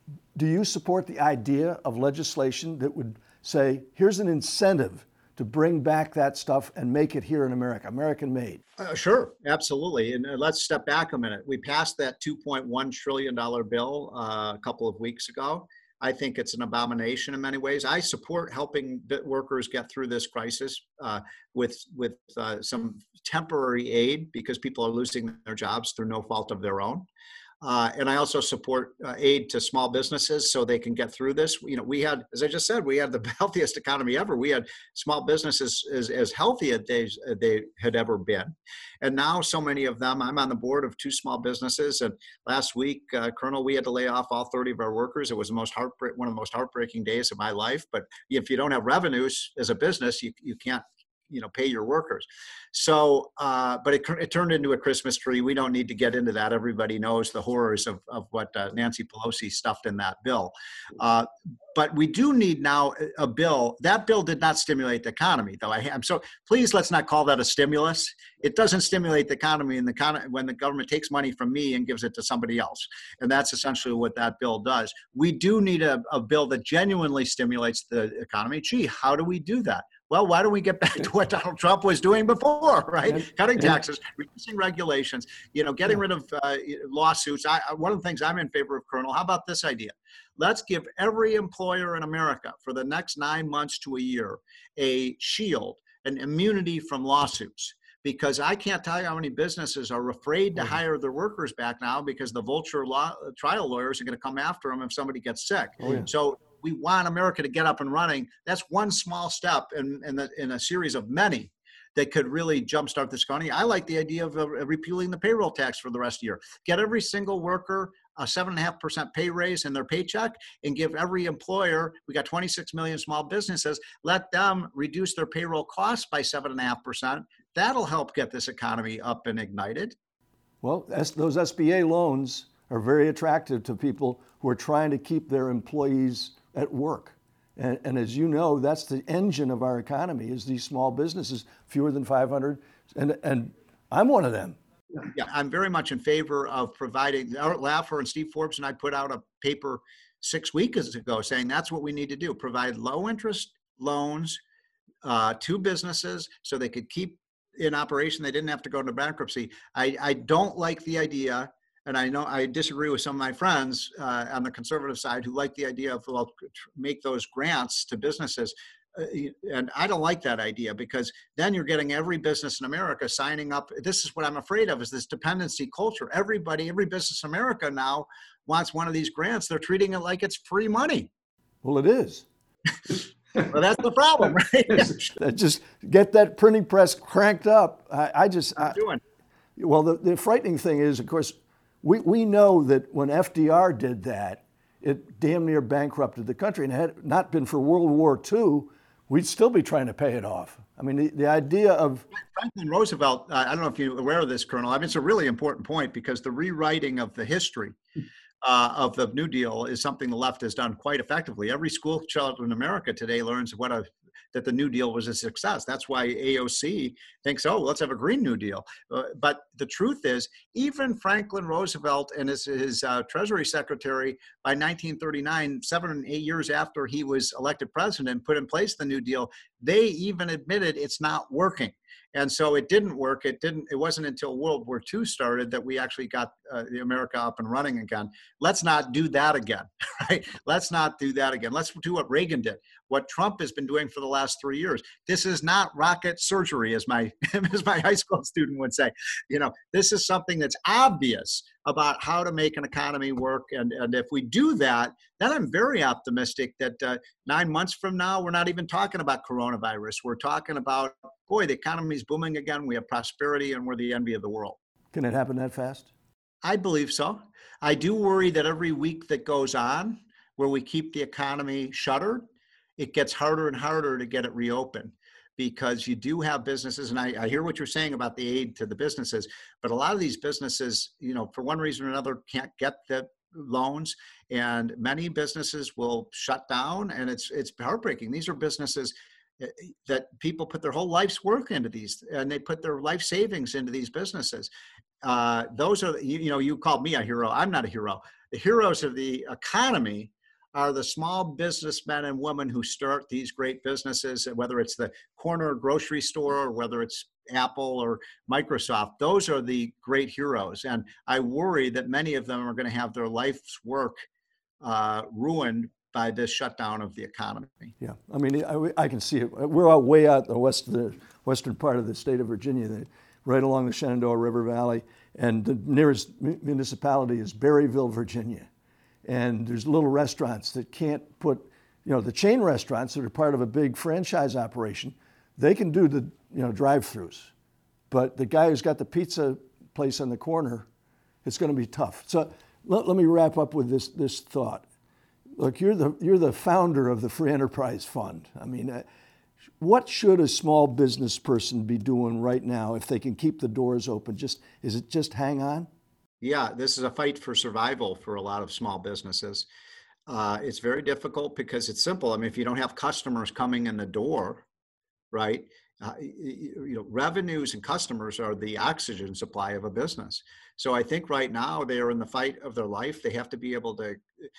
Do you support the idea of legislation that would say, here's an incentive to bring back that stuff and make it here in America, American made? Uh, sure, absolutely. And uh, let's step back a minute. We passed that $2.1 trillion bill uh, a couple of weeks ago. I think it's an abomination in many ways. I support helping workers get through this crisis uh, with with uh, some temporary aid because people are losing their jobs through no fault of their own. Uh, and I also support uh, aid to small businesses so they can get through this. You know, we had, as I just said, we had the healthiest economy ever. We had small businesses as, as healthy as they, they had ever been. And now so many of them, I'm on the board of two small businesses. And last week, uh, Colonel, we had to lay off all 30 of our workers. It was the most heartbreak, one of the most heartbreaking days of my life. But if you don't have revenues as a business, you, you can't you know pay your workers. So uh, but it, it turned into a christmas tree. We don't need to get into that. Everybody knows the horrors of, of what uh, nancy pelosi stuffed in that bill. Uh, but we do need now a bill. That bill did not stimulate the economy though. I, am so please let's not call that a stimulus. It doesn't stimulate the economy in the when the government takes money from me and gives it to somebody else. And that's essentially what that bill does. We do need a, a bill that genuinely stimulates the economy. Gee how do we do that well, why don't we get back to what Donald Trump was doing before, right? Cutting taxes, reducing regulations, you know, getting rid of uh, lawsuits. I, one of the things I'm in favor of, Colonel, how about this idea? Let's give every employer in America for the next nine months to a year a shield, an immunity from lawsuits because I can't tell you how many businesses are afraid to hire their workers back now because the vulture law, trial lawyers are going to come after them if somebody gets sick. Oh, yeah. So we want America to get up and running. That's one small step in, in, the, in a series of many that could really jumpstart this economy. I like the idea of uh, repealing the payroll tax for the rest of the year. Get every single worker a seven and a half percent pay raise in their paycheck and give every employer, we got 26 million small businesses, let them reduce their payroll costs by seven and a half percent. That'll help get this economy up and ignited. Well, those SBA loans are very attractive to people who are trying to keep their employees at work. And, and, as you know, that's the engine of our economy is these small businesses, fewer than 500. And, and I'm one of them. Yeah, I'm very much in favor of providing, Art Laffer and Steve Forbes and I put out a paper six weeks ago saying that's what we need to do, provide low interest loans uh, to businesses so they could keep in operation. They didn't have to go into bankruptcy. I, I don't like the idea and I know I disagree with some of my friends uh, on the conservative side who like the idea of well, make those grants to businesses. Uh, and I don't like that idea because then you're getting every business in America signing up. This is what I'm afraid of: is this dependency culture. Everybody, every business in America now wants one of these grants. They're treating it like it's free money. Well, it is. well, that's the problem, right? just get that printing press cranked up. I, I just. I, doing. Well, the, the frightening thing is, of course, we, we know that when FDR did that, it damn near bankrupted the country. And had it not been for World War II, we'd still be trying to pay it off. I mean, the, the idea of Franklin Roosevelt, uh, I don't know if you're aware of this, Colonel. I mean, it's a really important point because the rewriting of the history uh, of the New Deal is something the left has done quite effectively. Every school child in America today learns what a that the New Deal was a success. That's why AOC thinks, oh, let's have a Green New Deal. Uh, but the truth is, even Franklin Roosevelt and his, his uh, Treasury Secretary by 1939, seven and eight years after he was elected president, put in place the New Deal, they even admitted it's not working and so it didn't work. It didn't it wasn't until world war ii started that we actually got uh, the america up and running again. Let's not do that again right? Let's not do that again. Let's do what reagan did what trump has been doing for the last three years. This is not rocket surgery as my as my high school student would say. You know this is something that's obvious about how to make an economy work. And, and if we do that, then I'm very optimistic that uh, nine months from now, we're not even talking about coronavirus. We're talking about, boy, the economy is booming again. We have prosperity and we're the envy of the world. Can it happen that fast? I believe so. I do worry that every week that goes on where we keep the economy shuttered, it gets harder and harder to get it reopened because you do have businesses and I, I, hear what you're saying about the aid to the businesses but a lot of these businesses you know for one reason or another can't get the loans and many businesses will shut down and it's it's heartbreaking these are businesses that people put their whole life's work into these and they put their life savings into these businesses uh, those are you, you know you called me a hero i'm not a hero the heroes of the economy are the small businessmen and women who start these great businesses, whether it's the corner grocery store or whether it's Apple or Microsoft. Those are the great heroes. And I worry that many of them are going to have their life's work uh, ruined by this shutdown of the economy. Yeah, I mean, I, I can see it. We're out way out the west, the western part of the state of Virginia, right along the Shenandoah River Valley, and the nearest municipality is Berryville, Virginia and there's little restaurants that can't put, you know, the chain restaurants that are part of a big franchise operation, they can do the, you know, drive-throughs, but the guy who's got the pizza place on the corner, it's going to be tough. So let, let me wrap up with this this thought. Look, you're the you're the founder of the Free Enterprise Fund. I mean. Uh, what should a small business person be doing right now if they can keep the doors open? Just is it just hang on? Yeah, this is a fight for survival for a lot of small businesses. Uh, it's very difficult because it's simple. I mean, if you don't have customers coming in the door, right? Uh, you know, revenues and customers are the oxygen supply of a business. So I think right now they are in the fight of their life. They have to be able to.